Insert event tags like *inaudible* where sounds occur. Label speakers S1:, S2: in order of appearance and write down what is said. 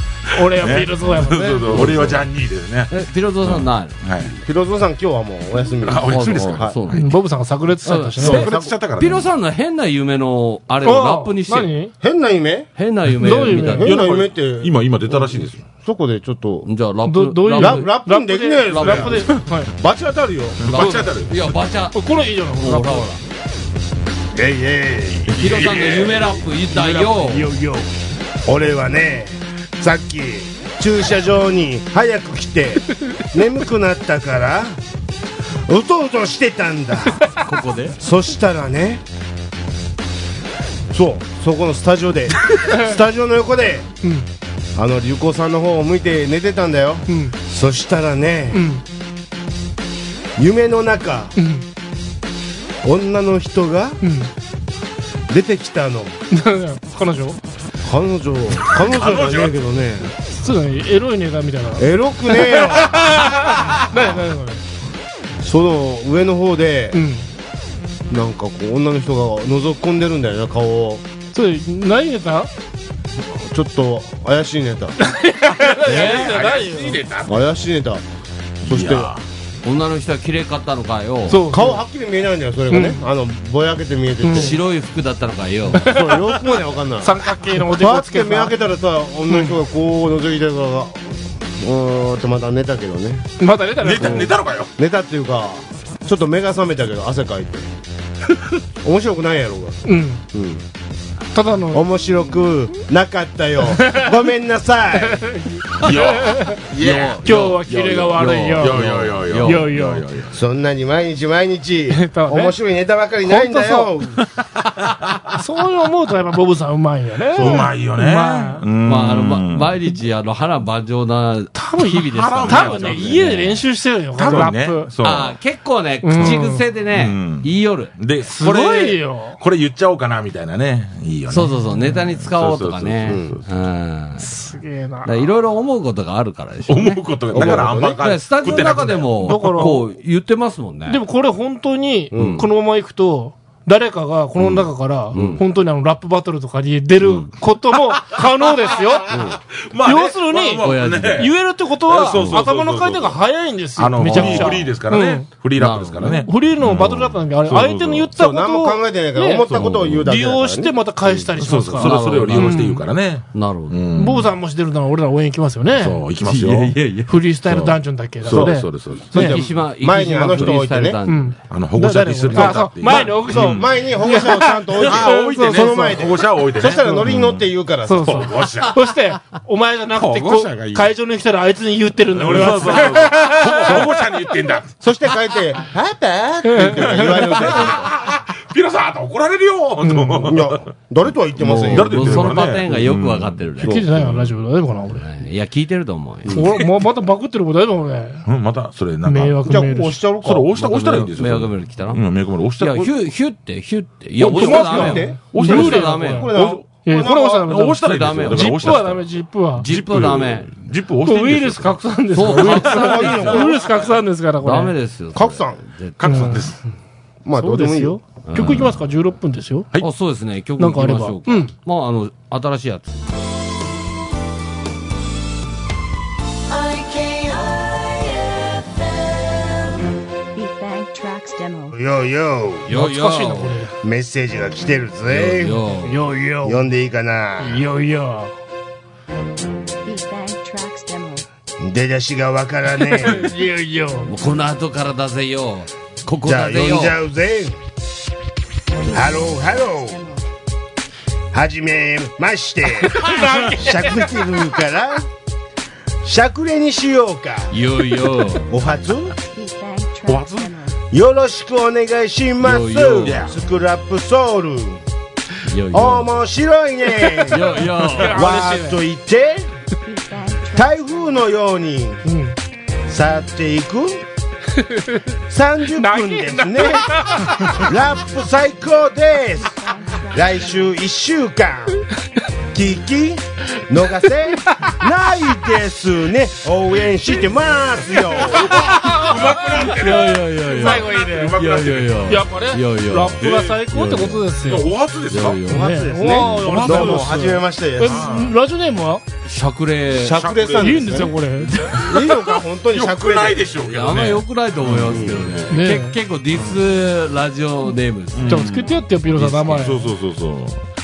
S1: *laughs* 俺はピロゾーやも
S2: そ
S1: ん
S2: うそう
S1: ね。
S2: そう俺はジャンニーですね、
S3: え、ピロゾーさんない
S2: はい、
S4: ヒロゾさん、今日はもうお休み
S2: あ、お休みです
S3: は
S2: か
S3: い、そう
S1: うんボブさんが炸裂しちゃったし
S3: そ
S1: ね
S3: う。
S2: そう、これしちゃったから、ね、
S3: ピロさんの変な夢の、あれを
S1: あ
S3: ラップにしてよ。
S1: 何
S4: 変な夢
S3: 変な夢
S1: どうい
S3: み
S1: う
S3: たい
S1: 夢
S3: な。
S4: 変な夢って、
S2: 今、今出たらしいですよ、
S4: そこでちょっと、
S3: じゃあラッ
S1: ど
S3: プ。
S1: どういう
S4: ララップにできないよ、
S3: ラ
S4: そ
S3: ップ
S4: れ
S1: ラップで。はい。
S4: バチ当たるよ。
S2: バチ当たる、
S3: いや、バチャ。
S1: これいいじゃん。
S3: ほらほら。
S4: えいえ
S3: ピ
S4: い。
S3: ロさんの夢ラップいたよ。
S4: よよ俺はねさっき駐車場に早く
S3: *laughs*
S4: 来て眠くなったからうとうとしてたんだ
S3: *laughs* ここで。
S4: そしたらねそうそこのスタジ
S3: *laughs*
S4: オでスタジオの横で、あの流行さんの方を向いて寝てたんだよ、
S1: ん
S4: そしたらね、
S1: ん
S4: 夢の中、女の人が、出てきたの
S1: *laughs* 彼女
S4: 彼女彼女じゃねえけどね
S1: そうだね。エロいネタみたいな。
S4: エロくねえよ
S1: 何何これ。
S4: その上の方で
S1: う、ん。
S4: なんかこう女の人が覗き込んでるんだよな顔を
S1: それ、何ネタ
S4: ちょっと怪しいネタ
S1: 何よ。
S4: 怪しいネタそして
S3: 女の人は綺麗かったのかよ。
S1: そう。
S4: 顔はっきり見えないんだよそれがね、あのぼやけて見えてて、そう
S3: 白い服だったのかよ。
S4: よくまでわか
S1: *laughs*
S4: んない
S1: 三角形のおで
S4: パ
S1: こ
S4: ッ
S1: つ
S4: て
S1: け
S4: 目開けたらさ女の人がこう覗いてるからがうーんとまた寝たけどね
S1: まだ出たね
S2: 寝。た寝たのかよ、
S4: 寝たっていうかちょっと目が覚めたけど汗かいて面白くないやろうが
S1: うん。ただの、
S4: 面白くなかった *laughs* よごめんなさい
S3: 今
S1: 今日はキレが悪いよ
S2: よよよよ
S1: いやいや。
S4: *laughs* そんなに毎日毎日、
S1: タね
S4: 面白いネタばかりないんだよ。
S1: そういう思うとやっぱボブさんうまいよね。
S2: うまいよね、
S1: まあ
S2: うん
S3: まあ、あの、ま、毎日、あの、波乱万丈な日々ですから
S1: 多分ね、家で練習してるよ、こ
S2: 多
S1: の
S2: 分
S1: ラ
S2: ね
S1: ッ、プ。
S2: そう。
S3: あー結構ね、口癖でね、
S2: うん
S3: 言いよる。
S2: で、
S1: すごいよ。
S2: これ言っちゃおうかなみたいなね。いいよね。
S3: そうそうそう、ネタに使おうとかね。う
S2: そ
S3: ん
S2: うそう
S1: すげえ
S3: だ
S1: な。
S3: からいろいろ思うことがあるからでしょうね。
S2: 思うことが、だからあんま
S3: だからスタジオの中でも、
S1: だから
S3: こう言ってますもんね。
S1: でもこれ本当に、このままいくと、誰かがこの中から、本当にあの、ラップバトルとかに出ることも可能で
S3: *laughs*
S1: すよ。
S2: まあね
S1: 要するに
S2: まあまあね
S1: 言えるってこと
S2: え
S1: は
S2: そうそうそう、そう
S1: 頭の回転が早いんです
S2: あ
S1: よ。
S2: の、フ
S1: め
S2: リ
S1: ちゃくち
S2: ー
S1: ゃ。
S2: フリーですからね。フリーラップですからね。
S1: フリーのバトルだったんだけど、あれ、
S2: そうそう
S1: 相手の言った
S4: そう、
S1: こと
S4: 何も考えてないから、
S1: ね
S4: 思ったことを言うだけ
S1: 利
S4: だからね
S1: 用して、また返したりし
S2: そう
S1: ます
S2: そ
S1: か
S2: う。
S1: ら。
S2: それ、それを利用して言うからね。
S3: なるほど。
S2: うん
S1: 坊さんもしてるなら俺ら応援行きますよね。
S2: そう、行きます
S3: い
S2: よ。
S3: やいやいや。
S1: フリースタイルダンジョンだっけだ
S2: そ
S1: と
S2: う
S1: ね。
S2: そうですそうです。
S3: そ
S1: ね
S3: う、生島、生
S4: 前にあの人置いてね
S3: 島フリースタイルダン
S1: う
S3: ジョン
S1: ん。
S2: あの、保護者ディスる
S1: あ、
S2: だっ
S1: そう、
S2: ていう。ま
S1: 前に置くぞ。
S4: うん前に保護者をちゃんと置いて、
S2: *laughs* あ、置いてね。
S4: その前で
S2: 保。護者を置いて
S4: そ
S2: ね。
S4: したらノリに乗って言うから
S1: そ
S4: さ
S1: う。そう。
S2: 保護者。
S1: そして、お前じゃなくて、
S2: 保護
S1: こ、
S2: 者がいいう
S1: 会場に来たらあいつに言ってるんだ、俺
S2: 俺は
S1: は。
S2: そうそうそう保護者に言ってんだ。
S4: そして帰って、パパって言って言われるか
S2: ピロさん怒られるよ
S4: ら。いや、誰とは言ってません
S2: 誰
S4: よ
S2: と。言ってる
S3: そ
S2: からね
S3: のパターンがよくわかってるね。
S1: 聞いてないよ、ラジオ。大丈夫かな、俺。
S3: いや、聞いてると思うよ。
S1: 俺、ままたバクってること大丈夫俺。
S2: うん、また、それ、なんか。
S1: 迷惑
S4: じゃあ、
S1: メー
S4: 押
S1: ル
S4: し。ちゃおうか。
S2: それ押した、押したらいいんですよ。
S3: 迷惑メール来たな。
S2: う
S3: いや、
S2: ん、迷惑メール押し
S3: ヒ
S2: たら。押し
S3: ュ、ヒュって、ヒュって。いや、押したらダメよ。
S2: 押
S3: 押し
S2: したた
S3: ら
S2: ら
S3: ダメ
S4: こ
S3: よ。
S4: れだろ
S1: いや、これ押したらダメだ。
S2: 押したらいいんです
S1: ジップ
S2: よ。だから押したら
S1: はダメ、ジップは。
S3: ジップはダメ。。
S2: ジップ押
S1: こ
S2: し
S1: れ
S2: て
S1: ウイル
S2: す
S1: ス拡散です
S3: そ
S1: か
S3: う、
S1: ら。
S3: 拡散ですよ。
S1: ウイルス拡散ですから、これ。
S3: ダメですよ。
S4: 格さん。
S2: かさんです。
S4: まあ、ど
S1: そうう
S4: で
S1: で
S4: もい
S1: す
S4: いよ
S1: よ。。曲いきますか ?16 分ですよ。
S3: あ、そうですね。曲いきましょうか。
S1: なんかあれば
S3: まあ、あの、新しいやつ。
S5: Big Bang Tracks Demo.
S4: よーよ
S3: 懐
S4: ー
S1: 懐かしいな、これ。
S4: メッセージが来てるぜ。
S3: よ
S1: よいよ。
S4: 読んでいいかない
S1: よいよ。
S5: Big Bang Tracks Demo.
S4: 出だしがわからねえ。
S1: いよいよ。
S3: もうこの後からだぜよ。 *laughs* ここ
S4: じゃあ
S3: だぜ
S4: 読
S3: よ
S4: んじ。ゃうぜ。ハローハロー。
S5: Demo.
S4: はじめまして。 *laughs* しゃくってるから、しゃくれにしようか。
S3: よいよ。
S4: お初
S5: Big Bang Tracks Demo.
S4: よろしくお願いします
S3: よよよ
S4: スクラップソウル
S3: よいよ。
S4: 面白いね
S3: よいよ。
S4: わーっと言って
S5: Big Bang Tracks
S4: 台風のように
S1: うん。
S4: 去っていく *laughs* 30分ですねラップ最高です来週1週間聞き逃せないですね応援してますよ
S3: よいよいよ。
S1: 最後いいね。
S3: いやいやいや。
S1: やっぱね、
S3: いやいや
S1: ラップが最高ってことですよ。
S2: お初ですか
S3: いやい
S4: お
S3: や
S4: 初ですね
S1: わー
S4: どうもはじめましてです
S1: えラジオネームは
S3: しゃくれ。
S4: しゃくれさんで
S1: いい
S4: す
S1: んですよ、これ。
S4: いいのか本当にしゃ
S2: よ
S4: く
S2: く
S4: れ
S2: な
S4: て
S2: いでしょうけ
S3: あ
S2: ど
S3: んま
S2: ね。
S3: 良くないと思いますけど
S1: ね
S3: ね。け結構ディスラジオネームですね。
S1: ちょっと作ってよってよ、ピロさん、名前。
S2: そうそうそうそう。